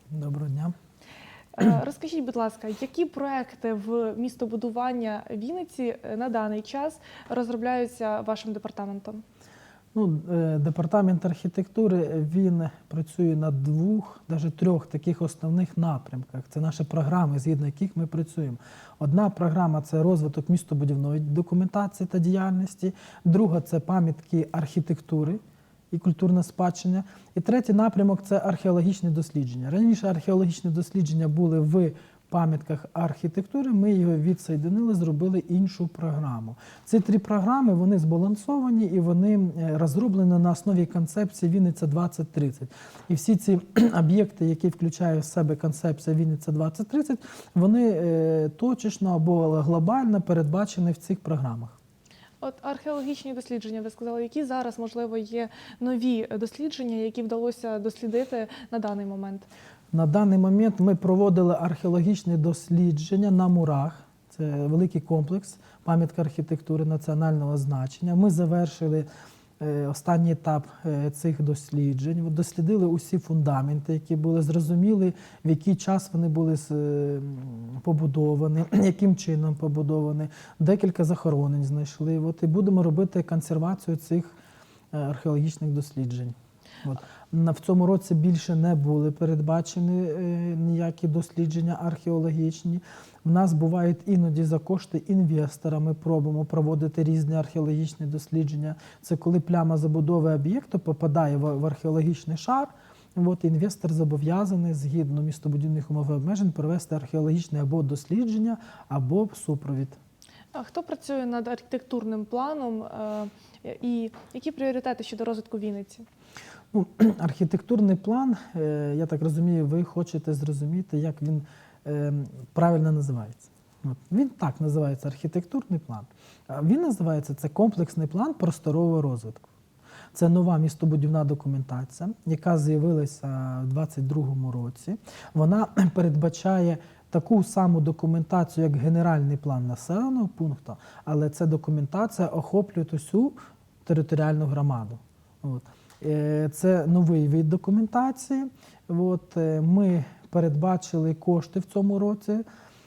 Доброго дня. Е, Розкажіть, будь ласка, які проекти в містобудування Вінниці е, на даний час розробляються вашим департаментом? Ну, е, департамент архітектури він працює на двох, навіть трьох таких основних напрямках. Це наші програми, згідно яких ми працюємо. Одна програма це розвиток містобудівної документації та діяльності, друга це пам'ятки архітектури і культурне спадщина. І третій напрямок це археологічні дослідження. Раніше археологічні дослідження були в пам'ятках архітектури. Ми його відсоєдинили, зробили іншу програму. Ці три програми вони збалансовані і вони е, розроблені на основі концепції Вінниця 2030. І всі ці об'єкти, які включає в себе концепція Вінниця 2030, вони е, точечно або глобально передбачені в цих програмах. От археологічні дослідження, ви сказали, які зараз можливо є нові дослідження, які вдалося дослідити на даний момент. На даний момент ми проводили археологічні дослідження на мурах. Це великий комплекс, пам'ятка архітектури національного значення. Ми завершили е, останній етап е, цих досліджень. Дослідили усі фундаменти, які були зрозуміли, в який час вони були е, побудовані, яким чином побудовані. Декілька захоронень знайшли. От і будемо робити консервацію цих археологічних досліджень. От. В цьому році більше не були передбачені е, ніякі дослідження археологічні. В нас бувають іноді за кошти інвестора. Ми пробуємо проводити різні археологічні дослідження. Це коли пляма забудови об'єкту попадає в, археологічний шар. От інвестор зобов'язаний згідно містобудівних умов і обмежень провести археологічне або дослідження, або супровід. А хто працює над архітектурним планом е, і які пріоритети щодо розвитку Вінниці? Ну, архітектурний план, е, я так розумію, ви хочете зрозуміти, як він е, правильно називається. От. Він так називається архітектурний план. Він називається це комплексний план просторового розвитку. Це нова містобудівна документація, яка з'явилася у 2022 році. Вона передбачає таку саму документацію, як генеральний план населеного пункту, але ця документація охоплює усю територіальну громаду. От. Е, Це новий вид документації. От, е, ми передбачили кошти в цьому році